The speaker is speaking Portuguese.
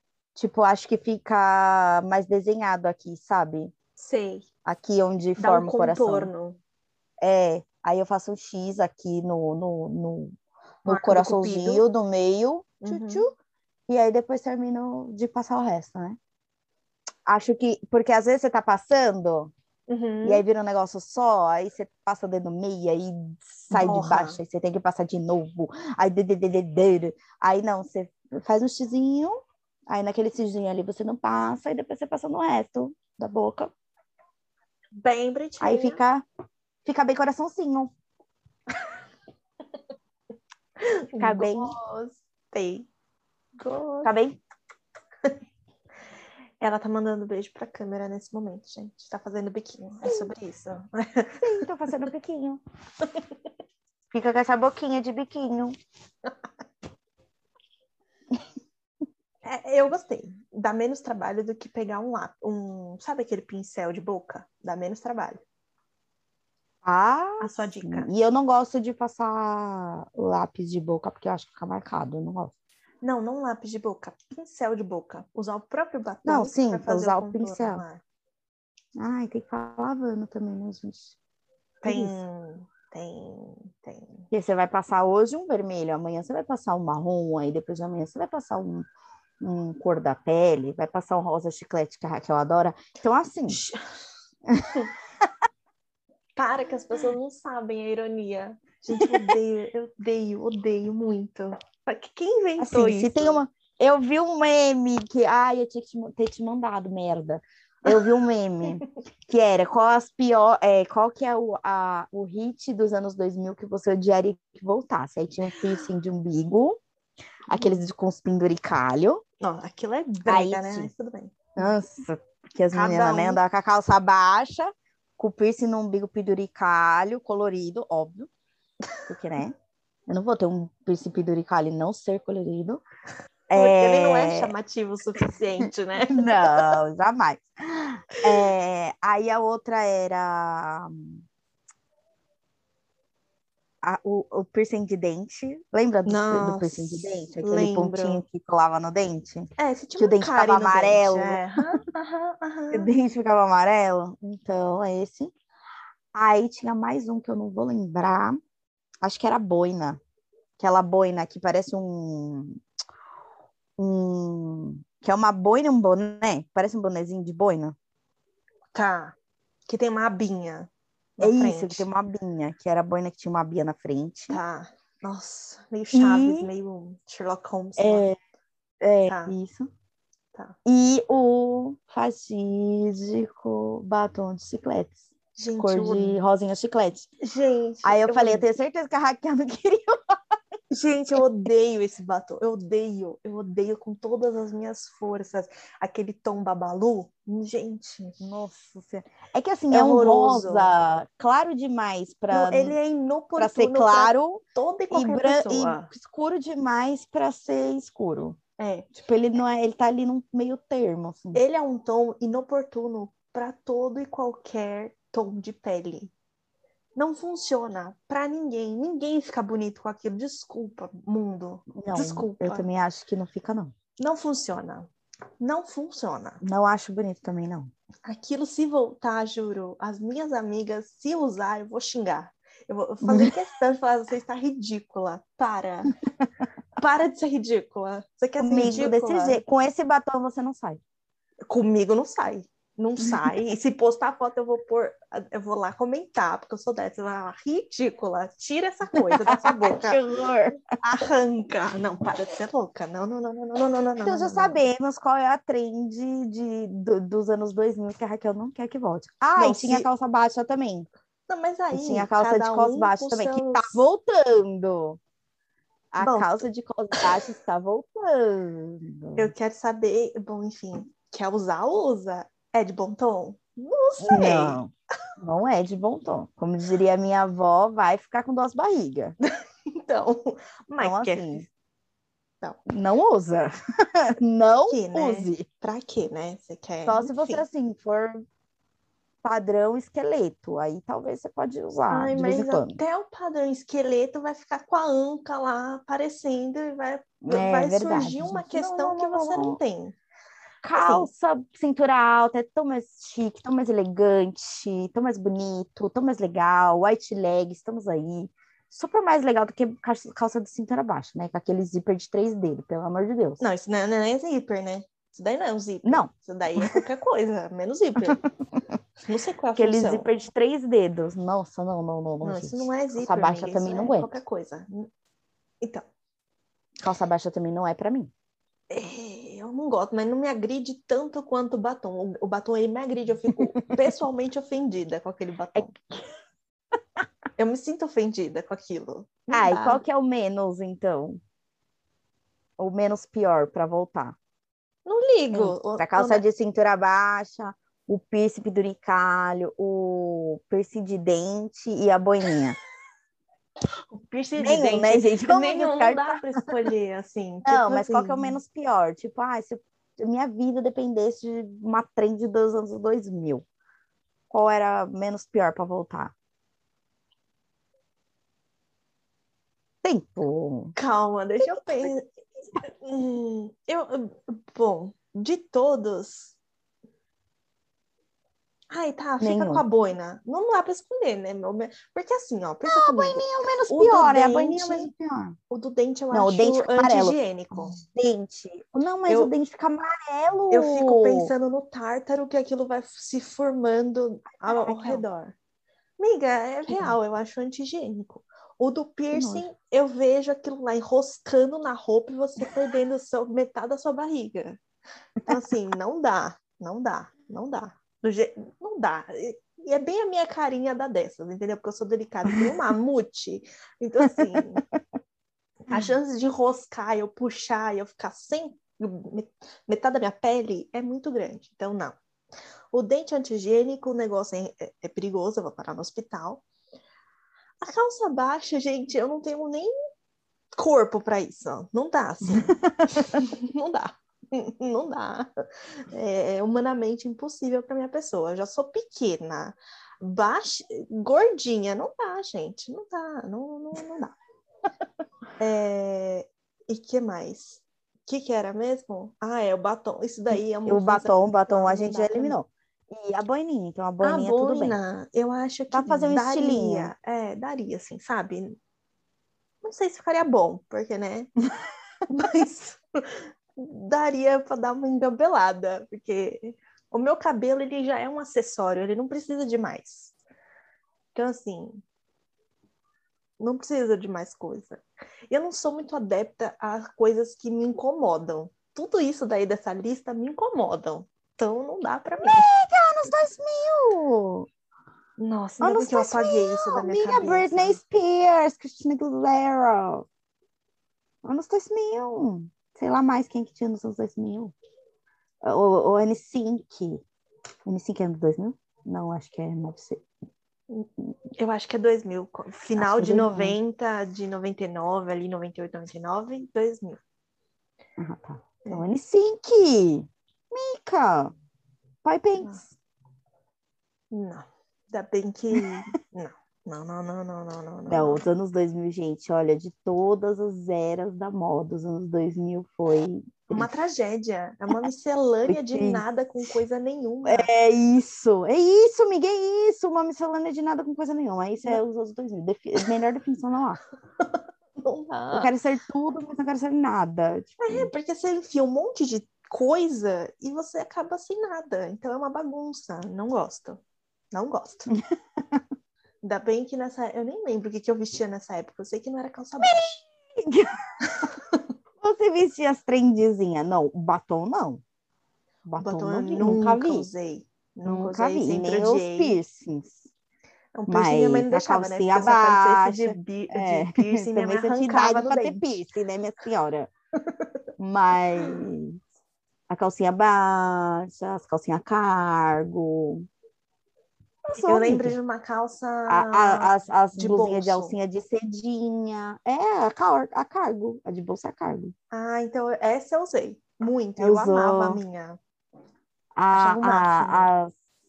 Tipo, acho que fica mais desenhado aqui, sabe? Sei. Aqui onde Dá um forma o coração. contorno. É, aí eu faço um X aqui no, no, no, no do coraçãozinho do meio, Uhum. tchu, e aí depois termino de passar o resto, né? Acho que, porque às vezes você tá passando, Uhum. e aí vira um negócio só, aí você passa o dedo no meio, aí sai de Borra. baixo, aí você tem que passar de novo, aí de, de, de, de, de. aí não, você faz um xizinho, aí naquele xizinho ali você não passa, e depois você passa no resto da boca, Bem bonitinho. aí fica, fica bem coraçãozinho, fica bem, Gostei. Gostei. fica bem Ela tá mandando beijo pra câmera nesse momento, gente. Tá fazendo biquinho. É sobre isso. Sim, tô fazendo biquinho. Fica com essa boquinha de biquinho. É, eu gostei. Dá menos trabalho do que pegar um lápis, um, sabe aquele pincel de boca? Dá menos trabalho. Ah, A sua dica. e eu não gosto de passar lápis de boca porque eu acho que fica marcado, eu não gosto. Não, não lápis de boca, pincel de boca. Usar o próprio batom. Não, sim, usar o contorno pincel. lá. Ai, tem que falar lavando também, né, gente? Tem, tem, tem. Porque você vai passar hoje um vermelho, amanhã você vai passar um marrom, aí depois de amanhã você vai passar um, um cor da pele, vai passar um rosa chiclete que a Raquel adora. Então, assim, Para que as pessoas não sabem a ironia. Gente, eu odeio, eu odeio, odeio muito. Quem inventou assim, isso? se tem uma. Eu vi um meme que. Ai, eu tinha que te ter te mandado, merda. Eu vi um meme que era qual as pior, é, qual que é o, a, o hit dos anos 2000 que você odiaria que voltasse. Aí tinha um piercing de umbigo, aqueles de com os penduricalho. Não, aquilo é Aí, brega, né? Mas tudo bem. Nossa, porque as Cada meninas, né, um. andavam com a calça baixa, com o piercing no umbigo penduricalho, colorido, óbvio. Porque, né? Eu não vou ter um piercing penduricalho e não ser colorido. Porque ele não é É, chamativo o suficiente, né? Não, jamais. É, aí a outra era a- o, o piercing de dente. Lembra do, do Nossa, piercing de dente? Aquele lembro. pontinho que colava no dente? É, você tinha Que o dente ficava no dente, amarelo. é. Aham, aham, aham. O dente ficava amarelo. Então, é esse. Aí tinha mais um que eu não vou lembrar. Acho que era boina. Aquela boina que parece um. um que é uma boina um boné. Parece um bonezinho de boina. Tá. Que tem uma abinha. É isso, frente. que tem uma abinha, que era a boina que tinha uma abinha na frente. Tá. Nossa, meio Chaves, E- meio Sherlock Holmes. É, é Tá. isso. Tá. E o fatídico batom de chicletes. Gente, Cor eu de rosinha chiclete. Gente, Aí eu, falei, eu tenho certeza que a Raquel não queria. Gente, eu odeio esse batom. Eu odeio, eu odeio com todas as minhas forças. Aquele tom babalu. Gente, Nossa Senhora. É que assim, É é, um horroroso. rosa claro demais para ele é inoportuno para ser pra claro toda e e, qualquer pessoa. e escuro demais para ser escuro. É, Tipo, ele não é, ele tá ali num meio termo, assim. ele é um tom inoportuno para todo e qualquer tom de pele. Não funciona para ninguém. Ninguém fica bonito com aquilo. Desculpa, mundo. Não, Desculpa. eu também acho que não fica, não. Não funciona. Não funciona. Não acho bonito também, não. Aquilo, se voltar, juro, as minhas amigas, se usar, eu vou xingar. Eu vou fazer questão de falar, você está ridícula. Para. Para de ser ridícula. Você quer ser Comigo, ridícula? desse jeito. Com esse batom você não sai. Comigo não sai. Não sai. E se postar foto, eu vou pôr, eu vou lá comentar, porque eu sou dessa. Eu vou ridícula. Tira essa coisa da sua boca. Que. Arranca. Não, para de ser louca. Não, não, não, não, não, não, não, não. Então não, já não. sabemos qual é a trend de, do- dos anos 2000 que a Raquel não quer que volte. Ah, Não, e tinha se- calça baixa também. Não, mas aí. E tinha a calça de cos um baixo também, que seus- tá voltando. A Bom, calça de cos baixo está voltando. Eu quero saber, bom, enfim, quer usar, usa. É de bom tom? Não sei. Não, não é de bom tom. Como diria minha avó, vai ficar com duas barrigas. Então, mas Então, quer- assim, Não. não usa. não Que, né? use. pra quê, né? Você quer. Só se você, assim, for padrão esqueleto. Aí talvez você pode usar Ai, mas até o padrão esqueleto vai ficar com a anca lá aparecendo e vai, É, vai verdade, surgir uma questão Não, não, que você não. tem. Calça, cintura alta, é tão mais chique, tão mais elegante, tão mais bonito, tão mais legal. White leg, estamos aí. Super mais legal do que calça- de cintura baixa, né? Com aquele zíper de três dedos, pelo amor de Deus. Não, isso não é, não é zíper, né? Isso daí não é um zíper. Não. Isso daí é qualquer coisa, menos zíper. não sei qual é a Aquele função. zíper de três dedos. Nossa, não, não, não, não. Não, isso não é zíper. Calça baixa amiga, também não é aguento. qualquer coisa. Então, Calça baixa também não é pra mim. É, não gosto, mas não me agride tanto quanto o batom. O, o batom ele me agride, eu fico pessoalmente ofendida com aquele batom. Eu me sinto ofendida com aquilo. Não Ah, e dá. qual que é o menos, então? O menos pior pra voltar? Não ligo. O- A calça o- de cintura baixa, o piercing penduricalho, o piercing de dente e a boininha. O piercing de Nenhum, dente, né, gente? Vamos nenhum não dá pra escolher, assim. Não, tipo mas qual que é o assim. menos pior? Tipo, ah, se minha vida dependesse de uma trend dos anos 2000, qual era menos pior para voltar? Tempo. Calma, deixa eu pensar. Hum, eu, bom, de todos. Ai, tá, fica Nenhum. com a boina. Não dá pra escolher, né? Porque assim, ó, pensa Não, a boininha é o menos O pior, do é a boininha é o dente- menos pior. O do dente eu Não, o acho dente fica anti-higiênico. Dente. Não, mas Eu- o dente fica amarelo. Eu fico pensando no tártaro que aquilo vai se formando ao, ao redor. Amiga, é real, eu acho anti-higiênico. O do piercing, eu vejo aquilo lá enroscando na roupa e você perdendo o seu- metade da sua barriga. Então, assim, não dá, não dá, não dá. Je- Não dá. E é bem a minha carinha da dessas, entendeu? Porque eu sou delicada, nem um mamute. Então, assim, a chance de enroscar, eu puxar eu ficar sem me- metade da minha pele é muito grande. Então, não. O dente anti-higiênico, o negócio é, é- é perigoso, eu vou parar no hospital. A calça baixa, gente, eu não tenho nem corpo para isso. Não dá, assim. não dá. Não dá. É humanamente impossível para minha pessoa. Eu já sou pequena, baixa, gordinha. Não dá, gente. Não dá. Não, não, não dá. É, E que mais? O que, que era mesmo? Ah, é o batom. Isso daí é uma O batom, o batom a gente já mim. eliminou. E a boininha, então a A boininha tudo bem. boina, eu acho que Pra fazer um daria, estilinho. É, daria, assim, sabe? Não sei se ficaria bom, porque, né? Mas daria para dar uma engabelada, porque o meu cabelo, ele já é um acessório, ele não precisa de mais. Então, assim, não precisa de mais coisa. Eu não sou muito adepta a coisas que me incomodam. Tudo isso daí dessa lista me incomodam. Então, não dá para mim. Anos 2000! Nossa, Anos que eu apaguei isso da minha Amiga, cabeça. Britney Spears, Christina Aguilera. Anos 2000. Sei lá mais quem que tinha nos anos 2000. O, o N5. N5 é anos 2000? Não, acho que é 900. Eu acho que é 2000. co- Final que de é 2000. 90, de 99, ali 98, 99, 2000. Ah, tá. Então, N5. Mica. Pai Pence. Não. Ainda bem que. não. Não, não, não, não, não, não. Não, os anos 2000, gente, olha, de todas as eras da moda, os anos 2000 foi. Uma tragédia. É uma miscelânea de nada com coisa nenhuma. É isso, é isso, amiga, é isso, uma miscelânea de nada com coisa nenhuma. Isso é os anos 2000. Defi melhor definição não há. Não dá. Eu quero ser tudo, mas não quero ser nada. Tipo, É, porque você enfia um monte de coisa e você acaba sem nada. Então é uma bagunça. Não gosto. Não gosto. Ainda bem que nessa. Eu nem lembro o que, que eu vestia nessa época. Eu sei que não era calça baixa. Você vestia as trendezinhas? Não, batom não. Batom, Batom não eu vi, nunca, vi. usei. Nunca, Nunca usei, vi, sempre nem os odiei. piercings. Um piercing minha mãe não Mas a deixava, né? Porque baixa, de, de É, piercing, minha mãe arrancava no pra ter dente. piercing, né, minha senhora? Mas a calcinha baixa, as calcinhas cargo. Eu sou, Eu lembro de uma calça A- a- as as de blusinhas de bolso. alcinha de sedinha. É, a, car- a cargo, a de bolsa cargo. Ah, então essa eu usei. Muito. Eu Eu, amava a minha. A, a- as,